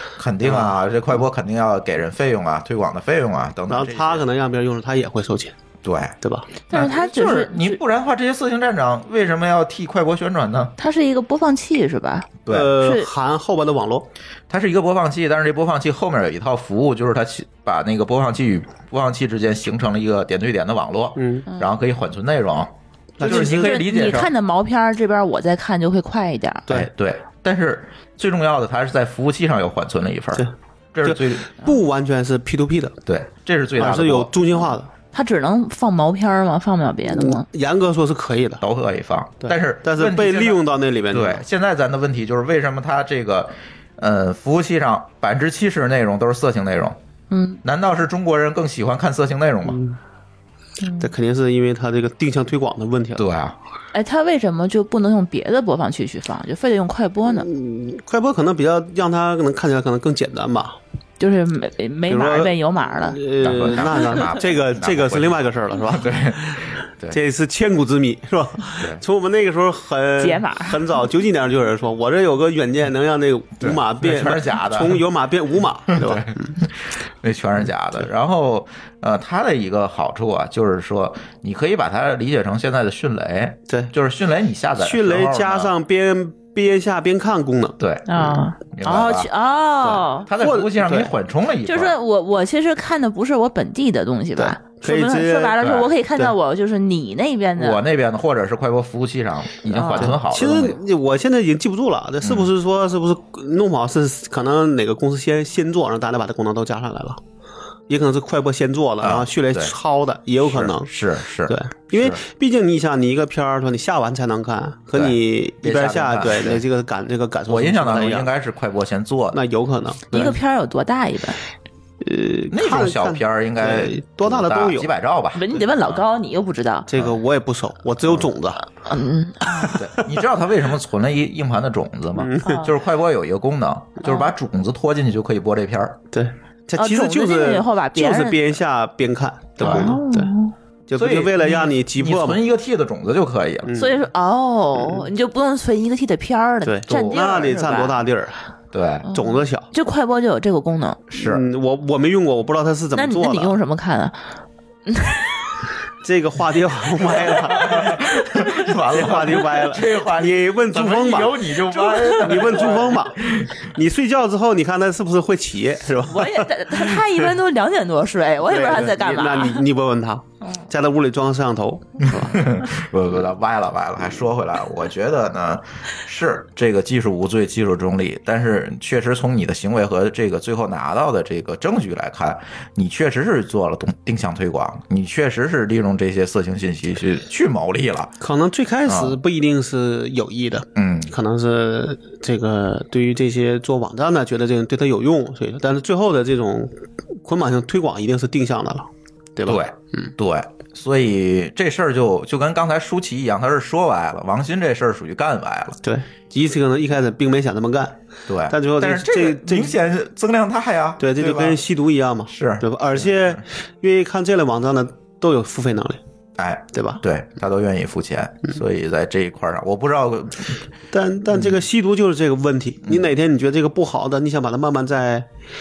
肯定啊，这快播肯定要给人费用啊，推广的费用啊等嗯然等后这些。他可能让别人用，他也会收钱，对，对吧？但是他只就是是你不然的话，这些色情站长为什么要替快播宣传呢？它是一个播放器是吧？对，呃是，含后边的网络，它是一个播放器，但是这播放器后面有一套服务，就是它起把那个播放器与播放器之间形成了一个点对点的网络，嗯，然后可以缓存内容。那就是其你实可以理解你成看的毛片儿这边我在看就会快一点儿。对哎对，但是最重要的，它是在服务器上又缓存了一份对儿，这是对最不完全是 P to P 的，对，这是最大而的啊是锅有中心化的。它只能放毛片儿吗？放不了别的吗？严格说是可以的，都可以放，对但是但是问题被现在利用到那里边去对了，，现在咱的问题就是为什么它这个呃服务器上百分之七十内容都是色情内容？嗯，嗯难道是中国人更喜欢看色情内容吗？嗯这肯定是因为它这个定向推广的问题了。对啊，哎，他为什么就不能用别的播放器去放，就非得用快播呢？快播可能比较让它可能看起来可能更简单吧。就是没没比如码说儿呗，有码儿了。呃，那那那那这个那这个是另外一个事儿了，是吧？对，这是千古之谜，是吧？从我们那个时候很解码很早，九几年就有人说，我这有个软件能让那个对五码变，那全是假的从有码变无码，对 吧？嗯那全是假的。然后，呃，它的一个好处啊，就是说你可以把它理解成现在的迅雷，对，就是迅雷你下载的时候迅呢雷加上边边下边看功能，对，啊，明白吧哦去哦，它在服务器上给你缓冲了一就是块儿说我我其实看的不是我本地的东西吧？对可以说白直接了说白了，对是我可以看到对我就是你那边我的。那边的，或者是快播服务器上已经缓存好了其的东西。嗯实你我现在已经记不住了，这是不是说是不是弄不好是可能哪个公司先先做，然后大家把这功能都加上来了，也可能是快播先做了，啊然后迅雷对抄的，也有可能。是是，对，因为是毕竟你想，你一个片儿说你下完才能看，和对你一边边下下，边看对，对那这个感这个感受，我印象当中应应该该是快播先做的，那有可能一个片儿有多大一 般？呃那看种小看片儿应该对多大的都有几。百兆吧。不是你得问老高，你又不知道。这嗯个我也不熟，我只有种子。嗯，对，你知道它为什么存了一硬盘的种子吗？嗯就是快播有一个功能，就是把种子拖进去就可以播这片儿。对，这哦其实种子就进去是以后把别就人哦是边下边看的功能，对，就所以就为了让你急你迫嘛嗯存。一个 T 的种子就可以了。所以说哦，你就不用存一个 T 的片儿对了，占地那儿得是占多吧？哦大地儿？对，种子嗯小，就快播就有这个功能，是嗯，我我没用过，我不知道它是怎那么你那做你用的。什么看 啊？这个话题 好像歪 了，完这个话题歪了。这话题你问怎朱么峰一吧，有你就 歪了。你问朱峰吧，你睡觉之后，你看他是不是会起夜，是吧？我也哎他他他一般都两点多睡，我也不知道他在干嘛。哦那你你问问他，在他屋里装摄像头，不不不，歪了歪了。还说回来，我觉得呢，是这个技术无罪，技术中立，但是确实从你的行为和这个最后拿到的这个证据来看，你确实是做了定定向推广，你确实是利用这些色情信息去去牟利了。可能最开啊始不一定是有意的，嗯，可能是这个对于这些做网站的，觉得这种对他有用，所以说，但是最后的这种捆绑性推广一定是定向的了，对吧？对，嗯，对。所以这事儿就就跟刚才舒淇一样，他是说歪了，王鑫这事儿属于干歪了。对一次可能一开始并没想这么干，对，但最后这哎但是这个这明显增量大呀。对，这就吧跟吸毒一样嘛，是对吧？而且愿意看这类网站的都有付费能力，哎，对吧？嗯对，他都愿意付钱，所以在这一块儿上，我不知道但但嗯这个吸毒就是这个问题，你哪天你觉得这个不好的，你想把它慢慢再